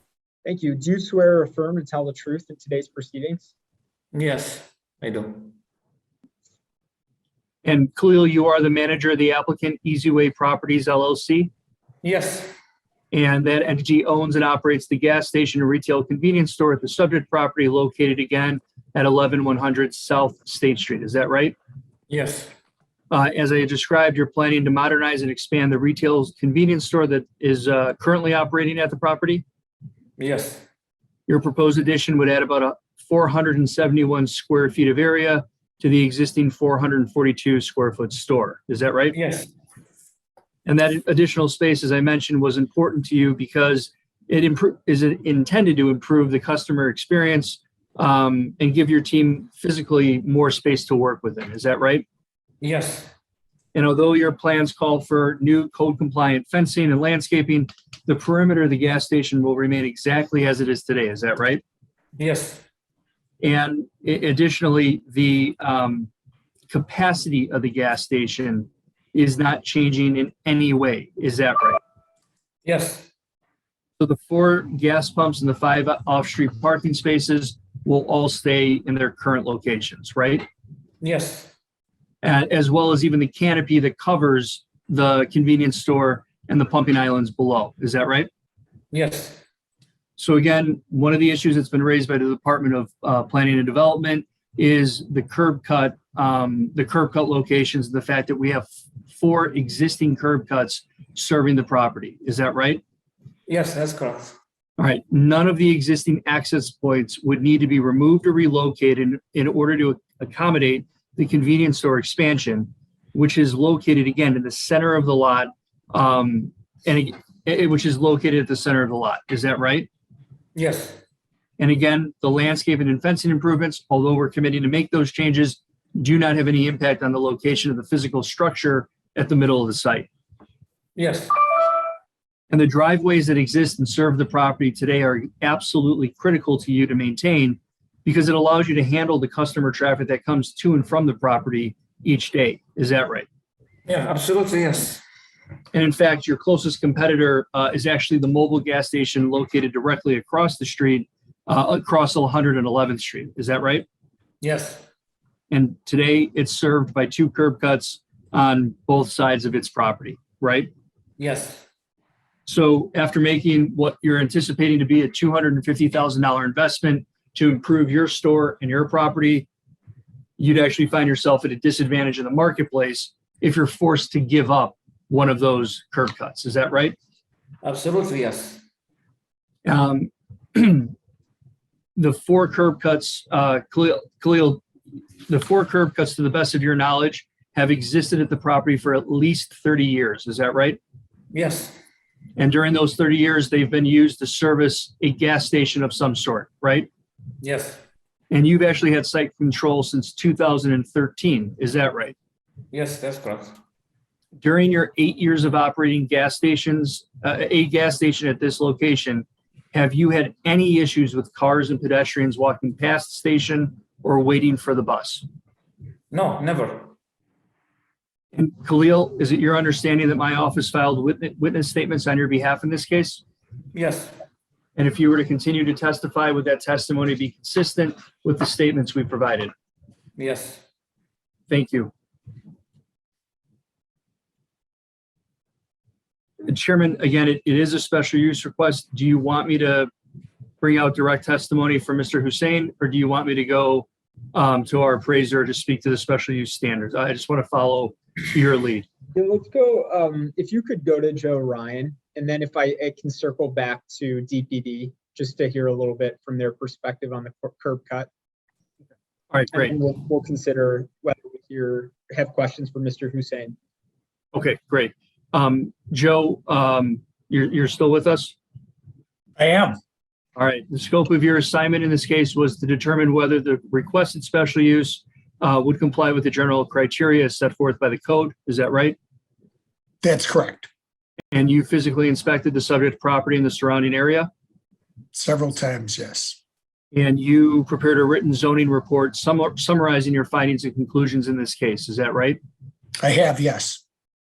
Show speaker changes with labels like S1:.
S1: Thank you. Do you swear or affirm to tell the truth in today's proceedings?
S2: Yes, I do.
S3: And Khalil, you are the manager of the applicant Easy Way Properties LLC,
S2: Yes,
S3: and that entity owns and operates the gas station and retail convenience store at the subject property located again at 11100 South State Street. Is that right?
S2: yes,
S3: Uh, As I described, you're planning to modernize and expand the retail convenience store that is uh, currently operating at the property.
S2: yes,
S3: Your proposed addition would add about a 471 square feet of area to the existing 442 square foot store. Is that right?
S2: yes,
S3: And that additional space, as I mentioned, was important to you because it impro- is it intended to improve the customer experience um, and give your team physically more space to work within. Is that right?
S2: yes,
S3: And although your plans call for new code compliant fencing and landscaping, the perimeter of the gas station will remain exactly as it is today. Is that right?
S2: yes,
S3: And i- additionally, the um, capacity of the gas station is not changing in any way. Is that right?
S2: yes,
S3: So the four gas pumps and the five off-street parking spaces will all stay in their current locations, right?
S2: yes,
S3: A- As well as even the canopy that covers the convenience store and the pumping islands below. Is that right?
S2: yes,
S3: So again, one of the issues that's been raised by the Department of uh, Planning and Development is the curb cut, um, the curb cut locations, and the fact that we have four existing curb cuts serving the property. Is that right?
S2: yes, that's correct.
S3: All right, none of the existing access points would need to be removed or relocated in order to accommodate the convenience store expansion, which is located again in the center of the lot, um, and it- it- which is located at the center of the lot. Is that right?
S2: Yes,
S3: And again, the landscaping and fencing improvements, although we're committing to make those changes, do not have any impact on the location of the physical structure at the middle of the site.
S2: yes,
S3: And the driveways that exist and serve the property today are absolutely critical to you to maintain because it allows you to handle the customer traffic that comes to and from the property each day. Is that right?
S2: yeah, absolutely, yes,
S3: And in fact, your closest competitor uh, is actually the mobile gas station located directly across the street, uh, across 111th Street. Is that right?
S2: yes,
S3: And today it's served by two curb cuts on both sides of its property, right?
S2: yes,
S3: So after making what you're anticipating to be a $250,000 investment to improve your store and your property, you'd actually find yourself at a disadvantage in the marketplace if you're forced to give up one of those curb cuts. Is that right?
S2: absolutely, yes,
S3: Um, the four curb cuts, uh, Khalil, Khalil, the four curb cuts, to the best of your knowledge, have existed at the property for at least 30 years. Is that right?
S2: yes,
S3: And during those 30 years, they've been used to service a gas station of some sort, right?
S2: yes,
S3: And you've actually had site control since 2013. Is that right?
S2: yes, that's correct.
S3: During your eight years of operating gas stations, uh, a gas station at this location, have you had any issues with cars and pedestrians walking past the station or waiting for the bus?
S2: No, never.
S3: And Khalil, is it your understanding that my office filed witness, witness statements on your behalf in this case?
S2: Yes,
S3: And if you were to continue to testify, would that testimony be consistent with the statements we provided?
S2: yes,
S3: Thank you. And Chairman, again, it, it is a special use request. Do you want me to bring out direct testimony from Mr. Hussein? Or do you want me to go um, to our appraiser to speak to the special use standards? I just want to follow your lead.
S1: Yeah, let's go, um, if you could go to Joe Ryan, and then if I, I can circle back to DPD, just to hear a little bit from their perspective on the cur- curb cut.
S3: All right,
S1: and
S3: great.
S1: then We'll, we'll consider whether we hear, have questions for Mr. Hussein.
S3: Okay, great. Um, Joe, um, you're, you're still with us?
S4: I am.
S3: All right, the scope of your assignment in this case was to determine whether the requested special use uh, would comply with the general criteria set forth by the code. Is that right?
S4: That's correct.
S3: And you physically inspected the subject property and the surrounding area,
S4: Several times, yes.
S3: and you prepared a written zoning report summa- summarizing your findings and conclusions in this case. Is that right?
S4: I have, yes.